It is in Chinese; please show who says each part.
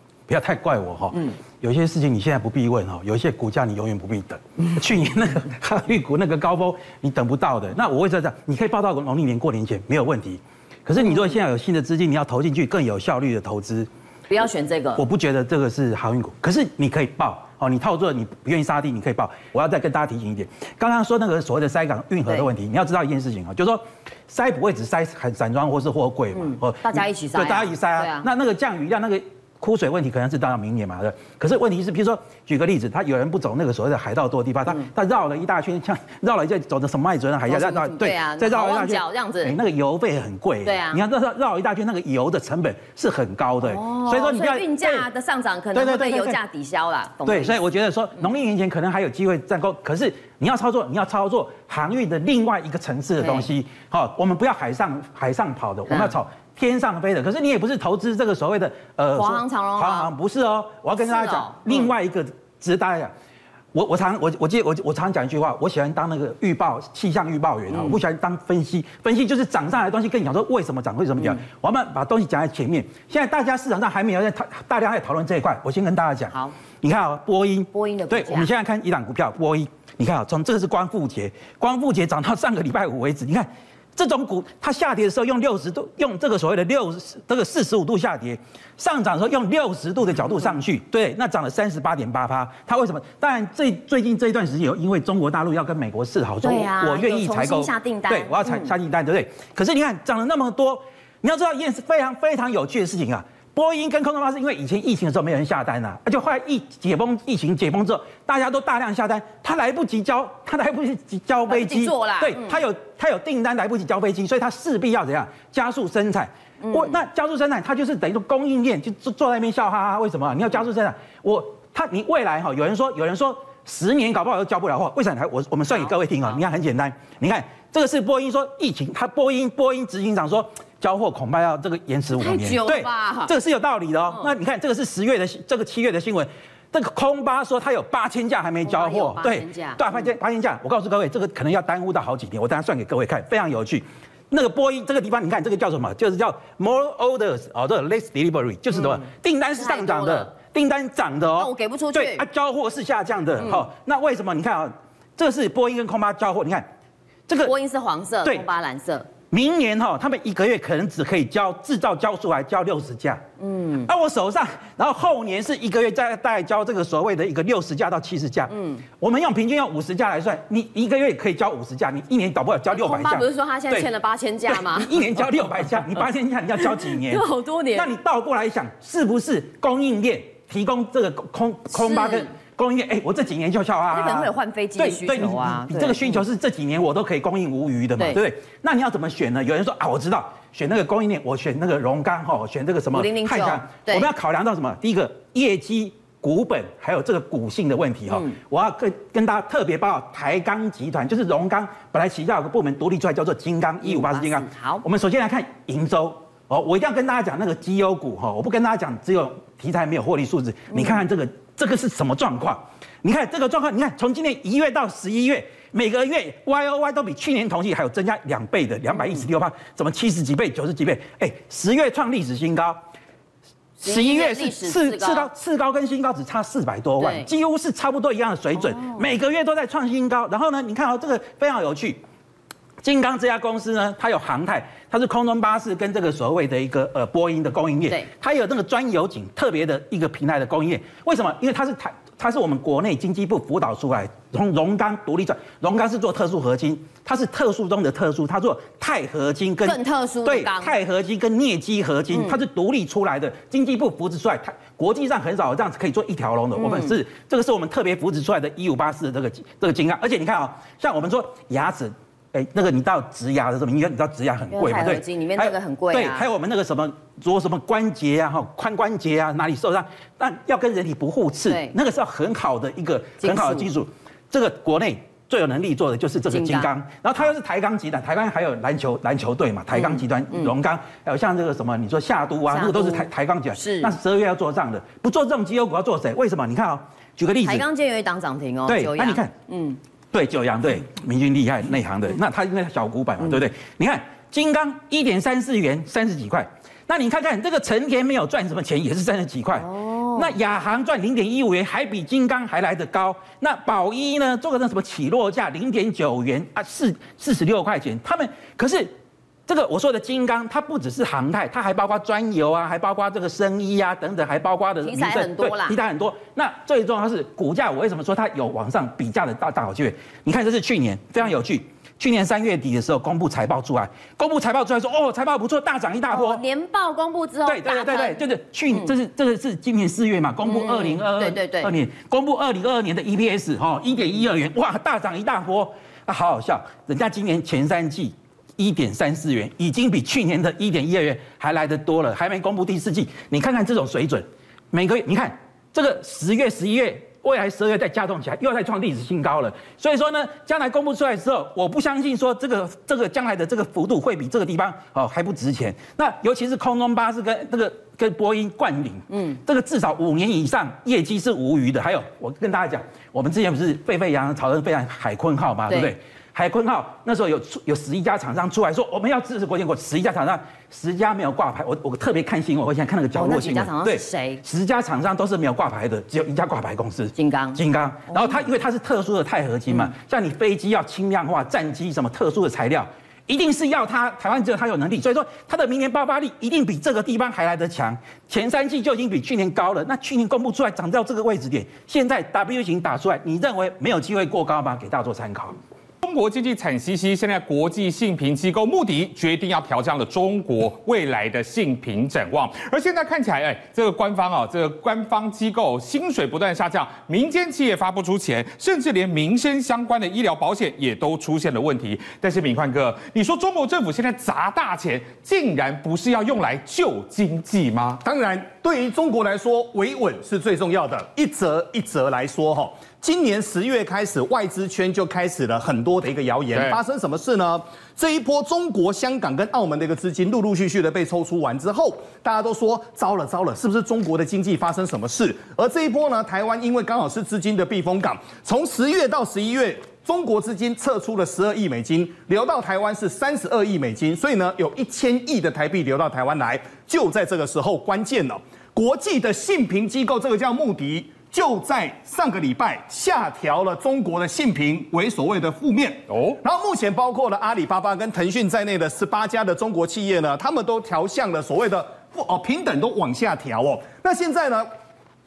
Speaker 1: 不要太怪我哈。嗯，有些事情你现在不必问哈，有些股价你永远不必等。去年那个 航运股那个高峰你等不到的，那我会这样，你可以报到农历年过年前没有问题。可是你如果现在有新的资金，你要投进去更有效率的投资，
Speaker 2: 不要选这个。
Speaker 1: 我不觉得这个是航运股，可是你可以报。哦，你套住了，你不愿意杀地，你可以报。我要再跟大家提醒一点，刚刚说那个所谓的塞港运河的问题，你要知道一件事情啊，就是说塞不会只塞很散装或是货柜嘛，哦，
Speaker 2: 大家一起塞，
Speaker 1: 对，大家一起塞啊。那那个降雨量那个。枯水问题可能是到明年嘛，对。可是问题是，比如说举个例子，他有人不走那个所谓的海盗多的地方，他他绕了一大圈，像绕了一圈，走的什么麦哲伦海峡，绕绕对啊，再绕一大圈
Speaker 2: 这样子，
Speaker 1: 那个油费很贵。
Speaker 2: 对啊，
Speaker 1: 你要绕绕绕一大圈，那个油的成本是很高的。
Speaker 2: 所以说你要运价的上涨可能会被油价抵消了。
Speaker 1: 对，所以我觉得说农历年前可能还有机会再攻，可是你要操作，你要操作航运的另外一个层次的东西。好，我们不要海上海上跑的，我们要炒。天上飞的，可是你也不是投资这个所谓的呃
Speaker 2: 华航长荣
Speaker 1: 华航不是哦，我要跟大家讲、哦、另外一个值得大家讲，我我常我我记得我我常讲一句话，我喜欢当那个预报气象预报员啊，我不喜欢当分析，分析就是涨上来的东西跟你讲说为什么涨，为什么涨，我们把东西讲在前面。现在大家市场上还没有在讨大量在讨论这一块，我先跟大家讲。
Speaker 2: 好，
Speaker 1: 你看啊，波音，
Speaker 2: 波音的
Speaker 1: 对，我们现在看一档股票，波音，你看啊，从这个是光复节，光复节涨到上个礼拜五为止，你看。这种股它下跌的时候用六十度，用这个所谓的六十这个四十五度下跌，上涨的时候用六十度的角度上去，对，那涨了三十八点八趴。它为什么？当然最最近这一段时间有因为中国大陆要跟美国示好，说我愿意采购，
Speaker 2: 下订单，
Speaker 1: 对，我要采下订单，对不对？可是你看涨了那么多，你要知道一件事非常非常有趣的事情啊。波音跟空中巴士，因为以前疫情的时候没有人下单呐、啊，而且后来疫解封，疫情解封之后，大家都大量下单，他来不及交，他来不及交飞机，对，他有他有订单来不及交飞机，所以他势必要怎样加速生产。我那加速生产，他就是等于说供应链就坐坐在那边笑哈哈，为什么？你要加速生产，我他你未来哈，有人说有人说十年搞不好都交不了货，为什么？我我们算给各位听啊，你看很简单，你看这个是波音说疫情，他波音波音执行长说。交货恐怕要这个延迟五年，对，这个是有道理的哦。那你看，这个是十月的，这个七月的新闻，这个空巴说他有八千架还没交货，对，对，八千八千架。我告诉各位，这个可能要耽误到好几年。我等下算给各位看，非常有趣。那个波音这个地方，你看这个叫什么？就是叫 more orders 哦，这个 less delivery 就是什么？订单是上涨的，订单涨的哦。那
Speaker 2: 我给不出去。
Speaker 1: 对，啊，交货是下降的。好，那为什么？你看啊，这个是波音跟空巴交货，你看这个
Speaker 2: 波音是黄色，空巴蓝色。
Speaker 1: 明年哈，他们一个月可能只可以交制造交出来交六十架，嗯，而我手上，然后后年是一个月再大概交这个所谓的一个六十架到七十架，嗯，我们用平均用五十架来算，你一个月可以交五十架，你一年搞不好交六百架。
Speaker 2: 他不是说他现在欠了八千架吗？
Speaker 1: 你 一年交六百架，你八千架你要交几年？
Speaker 2: 好多年。
Speaker 1: 那你倒过来想，是不是供应链提供这个空空巴跟？供应链，哎，我这几年就笑啊，
Speaker 2: 日本会有换飞机的需求啊，
Speaker 1: 你这个需求是这几年我都可以供应无余的嘛，对不对？那你要怎么选呢？有人说啊，我知道，选那个供应链，我选那个荣钢哈，选这个什么
Speaker 2: 太钢，
Speaker 1: 我们要考量到什么？第一个业绩、股本，还有这个股性的问题哈。我要跟跟大家特别报告台钢集团，就是荣钢本来旗下有个部门独立出来叫做金刚一五八四金刚。
Speaker 2: 好，
Speaker 1: 我们首先来看营收哦，我一定要跟大家讲那个绩优股哈，我不跟大家讲只有题材没有获利数字，你看看这个这个是什么状况？你看这个状况，你看从今年一月到十一月，每个月 Y O Y 都比去年同期还有增加两倍的两百一十六趴，怎么七十几倍、九十几倍？哎，十月创历史新高，十一月是次次高次高跟新高只差四百多万，几乎是差不多一样的水准，每个月都在创新高。然后呢，你看哦，这个非常有趣，精刚这家公司呢，它有航太，它是空中巴士跟这个所谓的一个呃波音的供应链，它有那个专油井特别的一个平台的供应链。为什么？因为它是台。它是我们国内经济部辅导出来，从荣钢独立出来，荣钢是做特殊合金，它是特殊中的特殊，它做钛合金跟
Speaker 2: 更特殊
Speaker 1: 对钛合金跟镍基合金，它是独立出来的，经济部扶持出来，它国际上很少有这样子可以做一条龙的，我们是这个是我们特别扶持出来的一五八四的这个这个金刚，而且你看啊，像我们说牙齿。哎，那个你知道植牙的什么？你你知道植牙很贵嘛？对，
Speaker 2: 里面那个很贵、啊。
Speaker 1: 对，还有我们那个什么做什么关节啊，哈，髋关节啊，哪里受伤？但要跟人体不互斥，那个是要很好的一个很好的技术。属这个国内最有能力做的就是这个金刚，然后它又是台钢集团，台钢还有篮球篮球队嘛，台钢集团荣钢，还有像这个什么，你说夏都啊，都那个都是台台钢集团。是。那十二月要做账的，不做这种绩优股要做谁？为什么？你看哦，举个例子。
Speaker 2: 台钢今天有一档涨停哦。
Speaker 1: 对。那你看，嗯。对，九阳对，明君厉害，内行的。那他因为小股板嘛，对不对？你看金刚一点三四元，三十几块。那你看看这个成田没有赚什么钱，也是三十几块。哦。那亚航赚零点一五元，还比金刚还来得高。那宝一呢，做个那什么起落价零点九元啊，四四十六块钱。他们可是。这个我说的金刚，它不只是航太，它还包括专油啊，还包括这个生医啊等等，还包括的
Speaker 2: 题材很多啦，
Speaker 1: 题材很多。那最重要的是股价，我为什么说它有往上比价的大大好机会？你看这是去年非常有趣，去年三月底的时候公布财报出来，公布财报出来说哦财报不错，大涨一大波。
Speaker 2: 年报公布之后，
Speaker 1: 对对对对，就是去年这是这个是今年四月嘛，公布二零二二对对对二年公布二零二二年的 EPS 哈一点一二元，哇大涨一大波，啊好好笑，人家今年前三季。一点三四元，已经比去年的一点一二元还来得多了，还没公布第四季。你看看这种水准，每个月你看这个十月、十一月，未来十二月再加重起来，又要再创历史新高了。所以说呢，将来公布出来之后，我不相信说这个这个将来的这个幅度会比这个地方哦还不值钱。那尤其是空中巴士跟这个跟波音冠领，嗯，这个至少五年以上业绩是无虞的。还有，我跟大家讲，我们之前不是沸沸扬扬讨论非常海坤号嘛，对不对？海坤号那时候有出有十一家厂商出来说，我们要支持国建国，十一家厂商十家没有挂牌，我我特别看新闻，我现在看那个角落新闻，
Speaker 2: 哦、对，谁？
Speaker 1: 十家厂商都是没有挂牌的，只有一家挂牌公司，
Speaker 2: 金刚，
Speaker 1: 金刚。然后它因为它是特殊的钛合金嘛，嗯、像你飞机要轻量化，战机什么特殊的材料，一定是要它台湾只有它有能力，所以说它的明年爆发力一定比这个地方还来得强。前三季就已经比去年高了，那去年公布出来涨到这个位置点，现在 W 型打出来，你认为没有机会过高吗？给大家做参考。
Speaker 3: 中国经济惨兮兮，现在国际信评机构穆迪决定要调降了中国未来的信评展望。而现在看起来，哎，这个官方啊，这个官方机构薪水不断下降，民间企业发不出钱，甚至连民生相关的医疗保险也都出现了问题。但是敏宽哥，你说中国政府现在砸大钱，竟然不是要用来救经济吗？
Speaker 4: 当然，对于中国来说，维稳是最重要的。一则一则来说，哈。今年十月开始，外资圈就开始了很多的一个谣言。发生什么事呢？这一波中国香港跟澳门的一个资金陆陆续续的被抽出完之后，大家都说糟了糟了，是不是中国的经济发生什么事？而这一波呢，台湾因为刚好是资金的避风港，从十月到十一月，中国资金撤出了十二亿美金，流到台湾是三十二亿美金，所以呢，有一千亿的台币流到台湾来。就在这个时候，关键了，国际的信评机构，这个叫穆迪。就在上个礼拜下调了中国的信评为所谓的负面哦，然后目前包括了阿里巴巴跟腾讯在内的十八家的中国企业呢，他们都调向了所谓的不哦平等都往下调哦。那现在呢，